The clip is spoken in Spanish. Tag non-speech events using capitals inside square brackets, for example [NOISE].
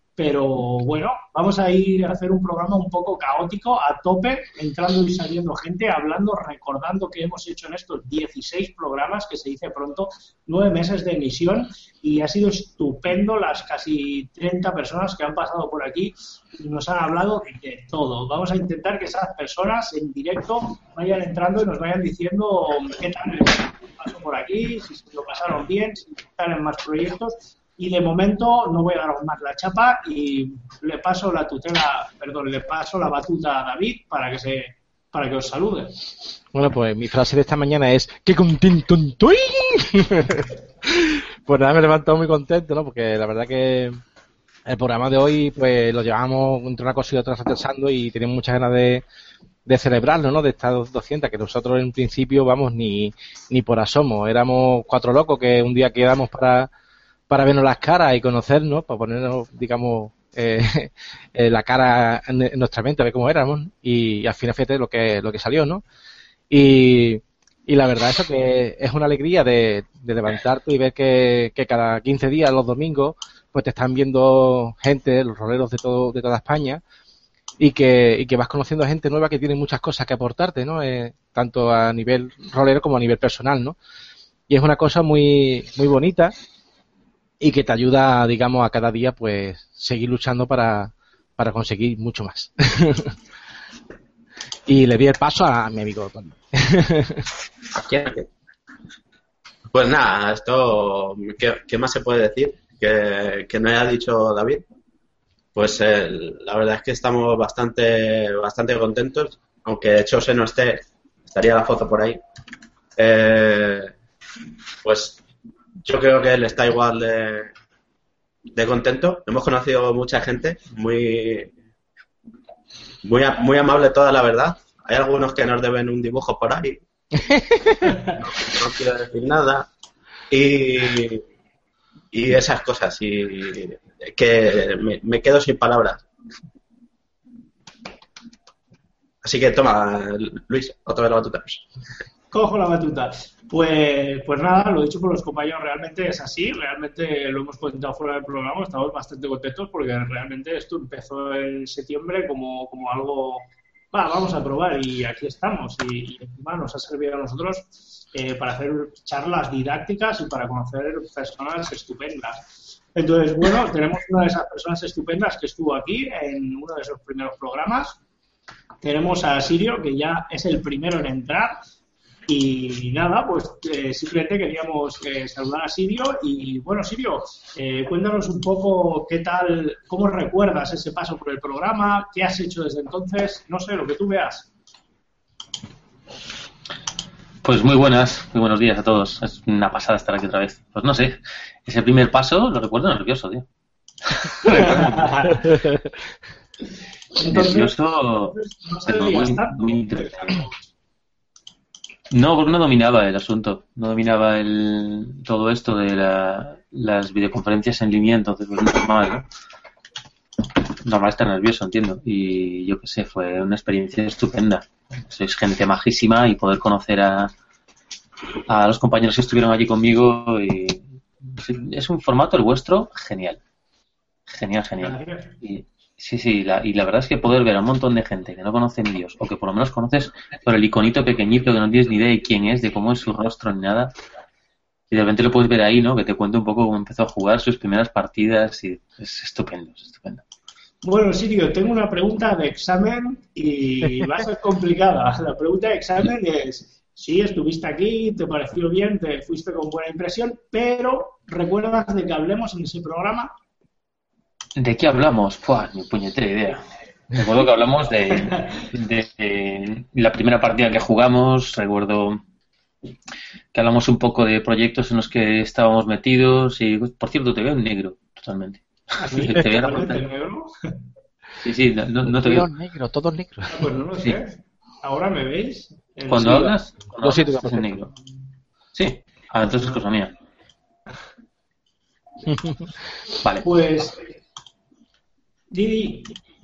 pero bueno, vamos a ir a hacer un programa un poco caótico, a tope, entrando y saliendo gente, hablando, recordando que hemos hecho en estos 16 programas, que se dice pronto, nueve meses de emisión, y ha sido estupendo las casi 30 personas que han pasado por aquí y nos han hablado de todo. Vamos a intentar que esas personas en directo vayan entrando y nos vayan diciendo qué tal pasó por aquí, si se lo pasaron bien, si están en más proyectos y de momento no voy a dar más la chapa y le paso la tutela, perdón, le paso la batuta a David para que se para que os salude. Bueno, pues mi frase de esta mañana es ¡Qué contento estoy! [LAUGHS] pues nada, me he levantado muy contento, ¿no? Porque la verdad que el programa de hoy pues lo llevamos entre una cosa y otra retrasando y tenemos muchas ganas de, de celebrarlo, ¿no? De estas 200, que nosotros en principio, vamos, ni, ni por asomo. Éramos cuatro locos que un día quedamos para para vernos las caras y conocernos, para ponernos, digamos, eh, [LAUGHS] eh, la cara en, nuestra mente, a ver cómo éramos, y, al final fíjate lo que, lo que salió, ¿no? Y, y la verdad es que es una alegría de, de levantarte y ver que, que, cada 15 días, los domingos, pues te están viendo gente, los roleros de, todo, de toda España, y que, y que vas conociendo gente nueva que tiene muchas cosas que aportarte, ¿no? Eh, tanto a nivel rolero como a nivel personal, ¿no? Y es una cosa muy, muy bonita y que te ayuda, digamos, a cada día, pues, seguir luchando para, para conseguir mucho más. [LAUGHS] y le di el paso a mi amigo Tony. [LAUGHS] pues nada, esto, ¿qué, más se puede decir? Que, que no haya dicho David. Pues la verdad es que estamos bastante, bastante contentos, aunque Chose no esté, estaría la foto por ahí. Eh, pues yo creo que él está igual de, de contento. Hemos conocido mucha gente, muy, muy, muy amable toda la verdad. Hay algunos que nos deben un dibujo por ahí. [LAUGHS] No, quiero decir nada. Y, y esas cosas. Y que me, quedo sin palabras. Así que toma, Luis, otra vez la batuta. Cojo la batuta. Pues, pues nada, lo dicho por los compañeros, realmente es así, realmente lo hemos comentado fuera del programa, estamos bastante contentos porque realmente esto empezó en septiembre como, como algo, va, vamos a probar y aquí estamos y, encima nos ha servido a nosotros eh, para hacer charlas didácticas y para conocer personas estupendas. Entonces, bueno, [LAUGHS] tenemos una de esas personas estupendas que estuvo aquí en uno de esos primeros programas. Tenemos a Sirio, que ya es el primero en entrar y nada, pues eh, simplemente queríamos eh, saludar a Sirio y bueno, Sirio, eh, cuéntanos un poco qué tal, cómo recuerdas ese paso por el programa, qué has hecho desde entonces, no sé, lo que tú veas. Pues muy buenas, muy buenos días a todos. Es una pasada estar aquí otra vez. Pues no sé, ese primer paso lo recuerdo nervioso, tío. nervioso, pero muy, muy interesante. No, porque no dominaba el asunto, no dominaba el, todo esto de las videoconferencias en línea, entonces pues normal, ¿no? Normal estar nervioso, entiendo. Y yo qué sé, fue una experiencia estupenda. Sois gente majísima y poder conocer a, a los compañeros que estuvieron allí conmigo y es un formato el vuestro genial. Genial, genial. Y, Sí, sí, la, y la verdad es que poder ver a un montón de gente que no conoce ni Dios, o que por lo menos conoces por el iconito pequeñito que no tienes ni idea de quién es, de cómo es su rostro ni nada, y de repente lo puedes ver ahí, ¿no? Que te cuente un poco cómo empezó a jugar sus primeras partidas y es estupendo, es estupendo. Bueno, Sirio, tengo una pregunta de examen y va a ser complicada. [LAUGHS] La pregunta de examen es, sí, estuviste aquí, te pareció bien, te fuiste con buena impresión, pero ¿recuerdas de que hablemos en ese programa? ¿De qué hablamos? Pua, ni puñetera idea. Recuerdo que hablamos de, la primera partida que jugamos, recuerdo que hablamos un poco de proyectos en los que estábamos metidos y, por cierto, te veo en negro, totalmente. ¿Ah, [LAUGHS] te veo negro? Sí, sí, no, no te veo. negro, todo negro. Ah, pues no lo sé. ¿Ahora me veis? Cuando hablas, cuando sí, hablas, estás en negro. Sí, ah, entonces es cosa mía. [LAUGHS] Vale. Pues. Didi.